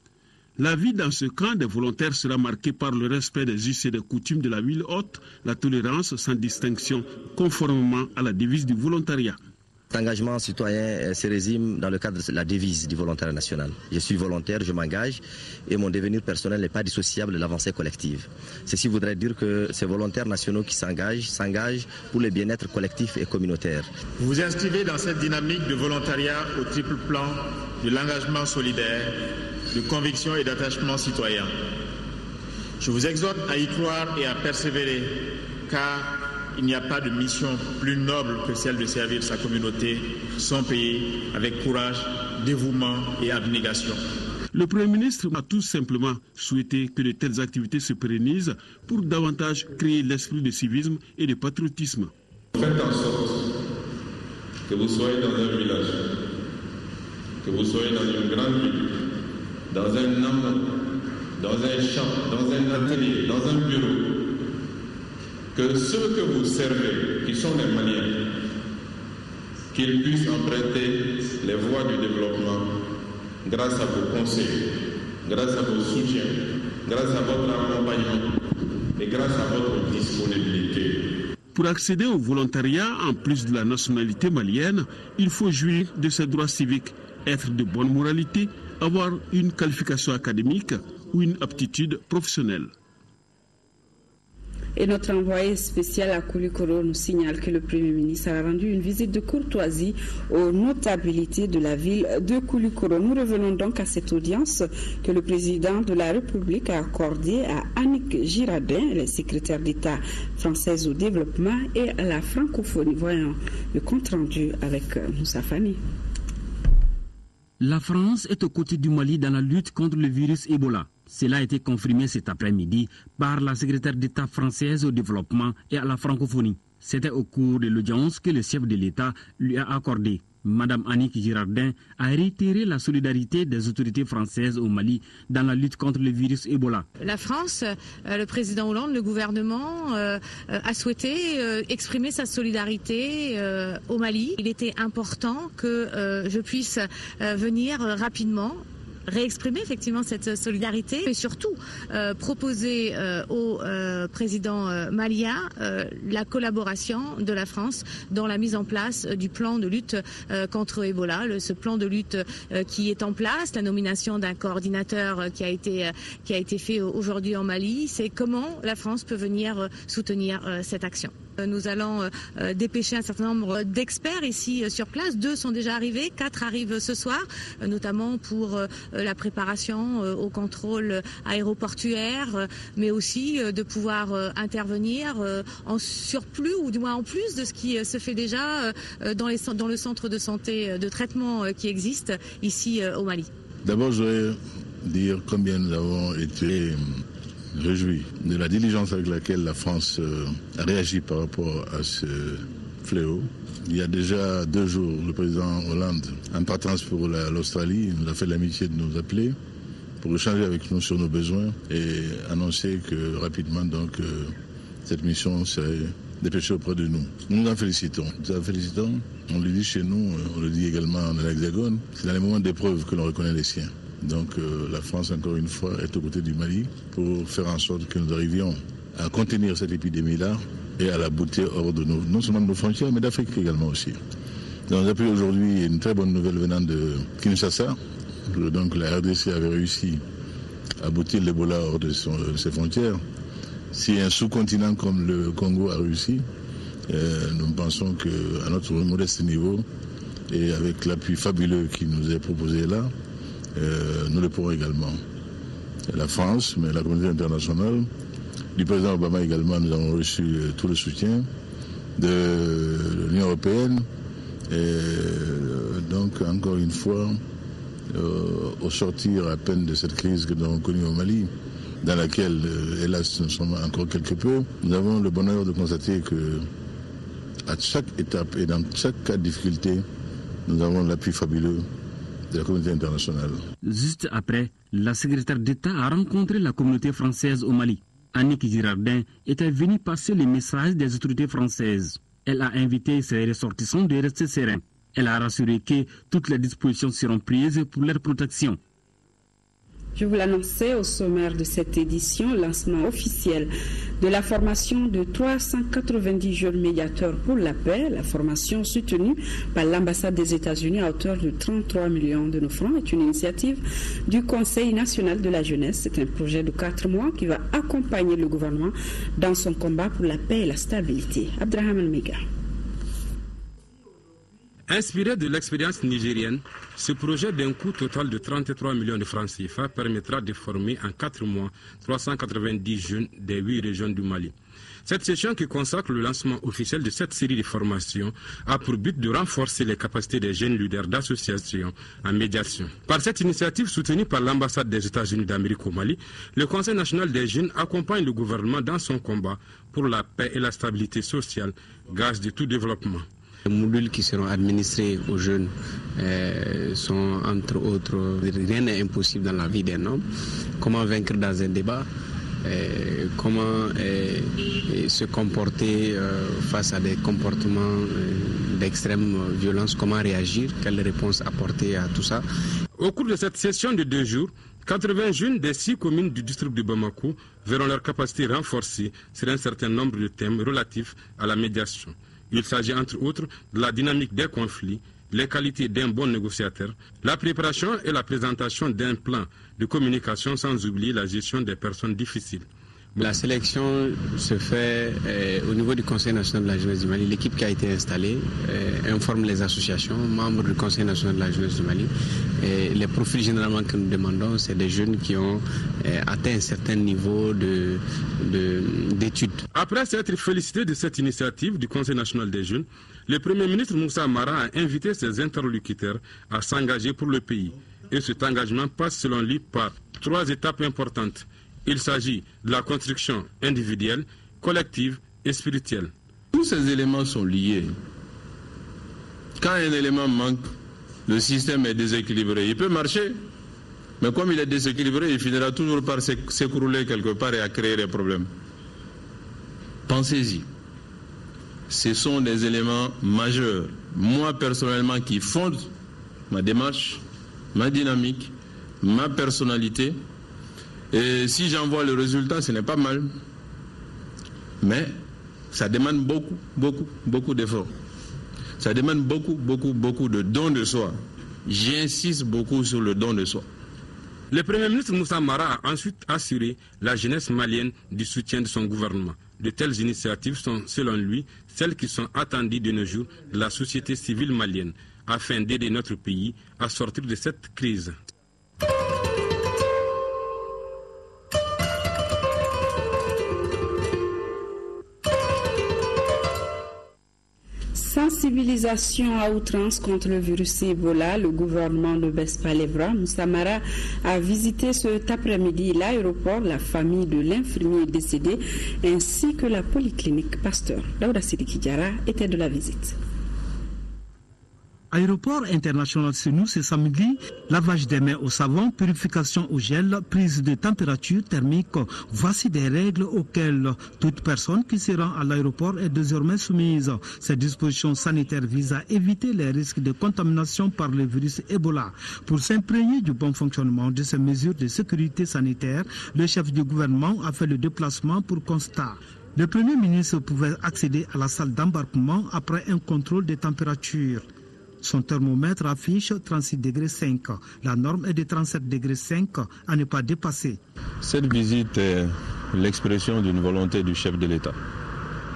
La vie dans ce camp des volontaires sera marquée par le respect des us et des coutumes de la ville haute, la tolérance sans distinction, conformément à la devise du volontariat. Cet engagement citoyen se résume dans le cadre de la devise du volontariat national. Je suis volontaire, je m'engage et mon devenir personnel n'est pas dissociable de l'avancée collective. Ceci voudrait dire que ces volontaires nationaux qui s'engagent, s'engagent pour le bien-être collectif et communautaire. Vous vous inscrivez dans cette dynamique de volontariat au triple plan de l'engagement solidaire, de conviction et d'attachement citoyen. Je vous exhorte à y croire et à persévérer, car il n'y a pas de mission plus noble que celle de servir sa communauté, son pays, avec courage, dévouement et abnégation. Le Premier ministre a tout simplement souhaité que de telles activités se pérennisent pour davantage créer l'esprit de civisme et de patriotisme. Faites en sorte que vous soyez dans un village, que vous soyez dans une grande ville, dans un homme, dans un champ, dans un atelier, dans un bureau, que ceux que vous servez, qui sont les Maliens, qu'ils puissent emprunter les voies du développement grâce à vos conseils, grâce à vos soutiens, grâce à votre accompagnement et grâce à votre disponibilité. Pour accéder au volontariat, en plus de la nationalité malienne, il faut jouir de ses droits civiques, être de bonne moralité, avoir une qualification académique ou une aptitude professionnelle. Et notre envoyé spécial à Koulikoro nous signale que le Premier ministre a rendu une visite de courtoisie aux notabilités de la ville de Koulikoro. Nous revenons donc à cette audience que le président de la République a accordée à Annick Girardin, la secrétaire d'État française au développement et à la francophonie. Voyons le compte rendu avec Moussa Fani. La France est aux côtés du Mali dans la lutte contre le virus Ebola. Cela a été confirmé cet après-midi par la secrétaire d'État française au développement et à la francophonie. C'était au cours de l'audience que le chef de l'État lui a accordé. Madame Annick Girardin a réitéré la solidarité des autorités françaises au Mali dans la lutte contre le virus Ebola. La France, euh, le président Hollande, le gouvernement euh, a souhaité euh, exprimer sa solidarité au Mali. Il était important que je puisse venir rapidement réexprimer effectivement cette solidarité et surtout euh, proposer euh, au euh, président malien la collaboration de la France dans la mise en place du plan de lutte contre Ebola, ce plan de lutte qui est en place, la nomination d'un coordinateur qui a été qui a été fait aujourd'hui en Mali, c'est comment la France peut venir soutenir cette action. Nous allons dépêcher un certain nombre d'experts ici sur place. Deux sont déjà arrivés, quatre arrivent ce soir, notamment pour la préparation euh, au contrôle aéroportuaire, euh, mais aussi euh, de pouvoir intervenir en surplus ou du moins en plus de ce qui se fait déjà dans, les, dans le centre de santé de traitement qui existe ici au Mali. D'abord, je voudrais dire combien nous avons été réjouis de la diligence avec laquelle la France a réagi par rapport à ce fléau. Il y a déjà deux jours, le président Hollande, en partance pour l'Australie, nous a fait l'amitié de nous appeler pour échanger avec nous sur nos besoins et annoncer que rapidement, donc, euh, cette mission serait dépêchée auprès de nous. Nous nous en félicitons. Nous en félicitons. On le dit chez nous, euh, on le dit également dans l'Hexagone. C'est dans les moments d'épreuve que l'on reconnaît les siens. Donc euh, la France, encore une fois, est aux côtés du Mali pour faire en sorte que nous arrivions à contenir cette épidémie-là et à la beauté hors de nos, non seulement de nos frontières, mais d'Afrique également aussi. Nous avons appris aujourd'hui une très bonne nouvelle venant de Kinshasa. Donc la RDC avait réussi à boutir l'Ebola hors de, ses frontières. Si un sous-continent comme le Congo a réussi, euh, nous pensons qu'à notre modeste niveau, et avec l'appui fabuleux qui nous est proposé là, euh, nous le pourrons également. La France, mais la communauté internationale, du président Obama également, nous avons reçu tout le soutien de l'Union européenne. Et donc, encore une fois, au sortir à peine de cette crise que nous avons connue au Mali, dans laquelle, hélas, nous sommes encore quelque peu, nous avons le bonheur de constater que à chaque étape et dans chaque cas de difficulté, nous avons l'appui fabuleux Juste après, la secrétaire d'État a rencontré la communauté française au Mali. Annick Girardin était venue passer les messages des autorités françaises. Elle a invité ses ressortissants de rester sereins. Elle a rassuré que toutes les dispositions seront prises pour leur protection. Je vous l'annonçais au sommaire de cette édition, lancement officiel de la formation de 390 jeunes médiateurs pour la paix. La formation soutenue par l'ambassade des États-Unis à hauteur de 33 millions de nos francs est une initiative du Conseil national de la jeunesse. C'est un projet de quatre mois qui va accompagner le gouvernement dans son combat pour la paix et la stabilité. Abdraham Mega. Inspiré de l'expérience nigérienne, ce projet d'un coût total de 33 millions de francs CFA permettra de former en 4 mois 390 jeunes des 8 régions du Mali. Cette session qui consacre le lancement officiel de cette série de formations a pour but de renforcer les capacités des jeunes leaders d'associations en médiation. Par cette initiative soutenue par l'ambassade des États-Unis d'Amérique au Mali, le Conseil national des jeunes accompagne le gouvernement dans son combat pour la paix et la stabilité sociale, gage de tout développement. Les modules qui seront administrés aux jeunes euh, sont entre autres, rien n'est impossible dans la vie d'un homme. Comment vaincre dans un débat euh, comment euh, se comporter face à des comportements d'extrême violence, comment réagir, quelle réponse apporter à tout ça. Au cours de cette session de deux jours, 80 jeunes des six communes du district de Bamako verront leur capacité renforcée sur un certain nombre de thèmes relatifs à la médiation. Il s'agit entre autres de la dynamique des conflits, les qualités d'un bon négociateur, la préparation et la présentation d'un plan de communication sans oublier la gestion des personnes difficiles. La sélection se fait euh, au niveau du Conseil national de la jeunesse du Mali. L'équipe qui a été installée euh, informe les associations, membres du Conseil national de la jeunesse du Mali. Les profils généralement que nous demandons, c'est des jeunes qui ont euh, atteint un certain niveau d'études. De, Après s'être félicité de cette initiative du Conseil national des jeunes, le Premier ministre Moussa Mara a invité ses interlocuteurs à s'engager pour le pays. Et cet engagement passe selon lui par trois étapes importantes. Il s'agit de la construction individuelle, collective et spirituelle. Tous ces éléments sont liés. Quand un élément manque, le système est déséquilibré. Il peut marcher, mais comme il est déséquilibré, il finira toujours par s'écrouler quelque part et à créer des problèmes. Pensez-y. Ce sont des éléments majeurs. Moi, personnellement, qui fondent ma démarche, ma dynamique, ma personnalité, et si j'envoie le résultat, ce n'est pas mal. Mais ça demande beaucoup, beaucoup, beaucoup d'efforts. Ça demande beaucoup, beaucoup, beaucoup de dons de soi. J'insiste beaucoup sur le don de soi. Le Premier ministre Moussa Mara a ensuite assuré la jeunesse malienne du soutien de son gouvernement. De telles initiatives sont, selon lui, celles qui sont attendues de nos jours de la société civile malienne, afin d'aider notre pays à sortir de cette crise. Sensibilisation à outrance contre le virus Ebola, le gouvernement ne baisse pas les bras. Moussamara a visité cet après-midi l'aéroport, la famille de l'infirmier décédé, ainsi que la polyclinique Pasteur. Laura Sidiki était de la visite. Aéroport international nous ce samedi, lavage des mains au savon, purification au gel, prise de température thermique. Voici des règles auxquelles toute personne qui se rend à l'aéroport est désormais soumise. Ces dispositions sanitaires visent à éviter les risques de contamination par le virus Ebola. Pour s'imprégner du bon fonctionnement de ces mesures de sécurité sanitaire, le chef du gouvernement a fait le déplacement pour constat. Le Premier ministre pouvait accéder à la salle d'embarquement après un contrôle des températures. Son thermomètre affiche 36 degrés 5. La norme est de 37 degrés 5 à ne pas dépasser. Cette visite est l'expression d'une volonté du chef de l'État.